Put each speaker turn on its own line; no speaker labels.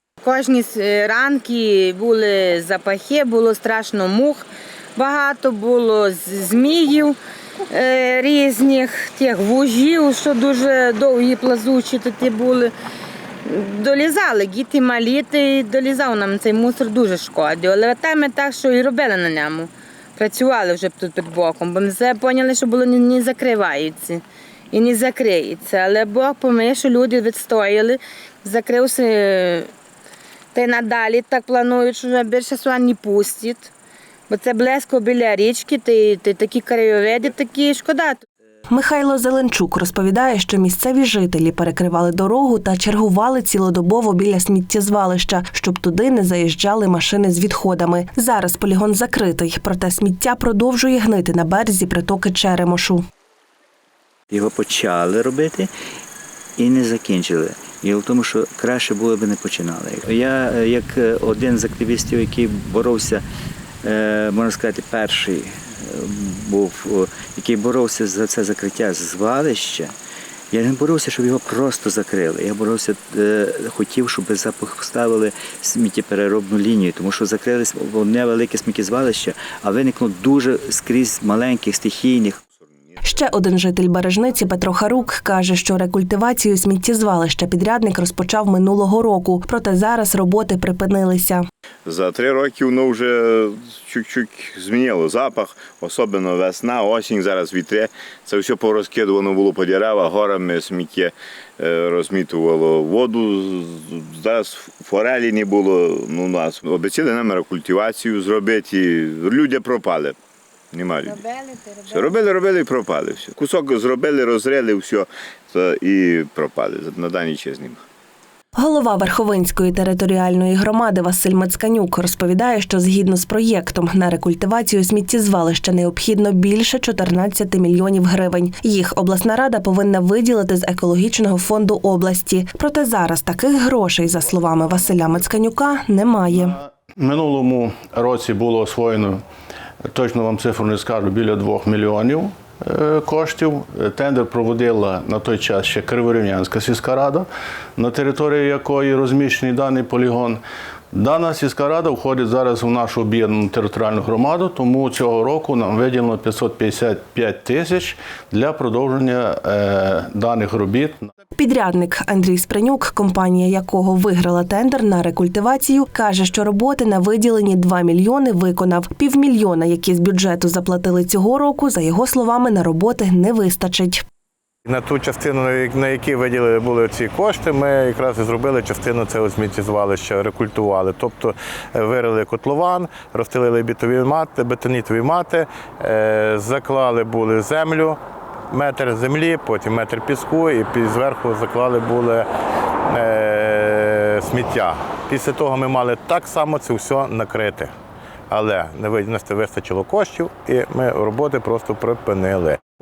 Кожні с- ранки були запахи, було страшно мух, багато було зміїв е, різних, тих вужів, що дуже довгі плазучі такі були. Долізали, діти малі, ти долізав нам цей мусор дуже шкодив. Але там ми так, що і робили на ньому. Працювали вже тут під боком, бо ми все поняли, що було не, закриваються і не закриється. Але Бог помив, що люди відстояли, закрився. е, та й надалі так планують, що вже більше сюди не пустять. Бо це близько біля річки, ти, ти такі краєвиди, такі шкода.
Михайло Зеленчук розповідає, що місцеві жителі перекривали дорогу та чергували цілодобово біля сміттєзвалища, щоб туди не заїжджали машини з відходами. Зараз полігон закритий, проте сміття продовжує гнити на березі притоки Черемошу.
Його почали робити і не закінчили. І в тому, що краще було б не починали. Я, е, як е, один з активістів, який боровся, е, можна сказати, перший був, який боровся за це закриття звалища, я не боровся, щоб його просто закрили. Я боровся, е, хотів, щоб поставили сміттєпереробну лінію, тому що закрили одне велике сміттєзвалище, а виникло дуже скрізь маленьких стихійних.
Ще один житель бережниці Петро Харук каже, що рекультивацію сміттєзвалища підрядник розпочав минулого року, проте зараз роботи припинилися.
За три роки воно вже чуть-чуть змінило запах, особливо весна, осінь, зараз вітри. Це все порозкидувано було по деревах, горами сміття е, розмітувало воду. Зараз форелі не було. Ну, нас обіцяли нам рекультивацію зробити. Люди пропали. Нема людей. Все, робили, робили і пропали. Все. Кусок зробили, розрили, все то і пропали. На даний час нема.
Голова Верховинської територіальної громади Василь Мацканюк розповідає, що згідно з проєктом на рекультивацію сміттєзвалища необхідно більше 14 мільйонів гривень. Їх обласна рада повинна виділити з екологічного фонду області. Проте зараз таких грошей, за словами Василя Мацканюка, немає.
Минулому році було освоєно, точно вам цифру не скажу, біля 2 мільйонів е, коштів. Е, Тендер проводила на той час ще Криворівнянська сільська рада, на території якої розміщений даний полігон. Дана сільська рада входить зараз у нашу об'єднану територіальну громаду, тому цього року нам виділено 555 тисяч для продовження е, даних робіт.
Підрядник Андрій Спринюк, компанія якого виграла тендер на рекультивацію, каже, що роботи на виділені 2 мільйони виконав. Півмільйона, які з бюджету заплатили цього року, за його словами, на роботи не вистачить.
На ту частину, на як- якій виділили були ці кошти, ми якраз і зробили частину цього сміттєзвалища, рекультували. Тобто е, вирили котлован, розстелили бітові мати, бетонітові мати, е, заклали були землю, метр землі, потім метр піску, і зверху заклали були е, сміття. Після того ми мали так само це все накрити. Але не вистачило коштів, і ми роботи просто припинили.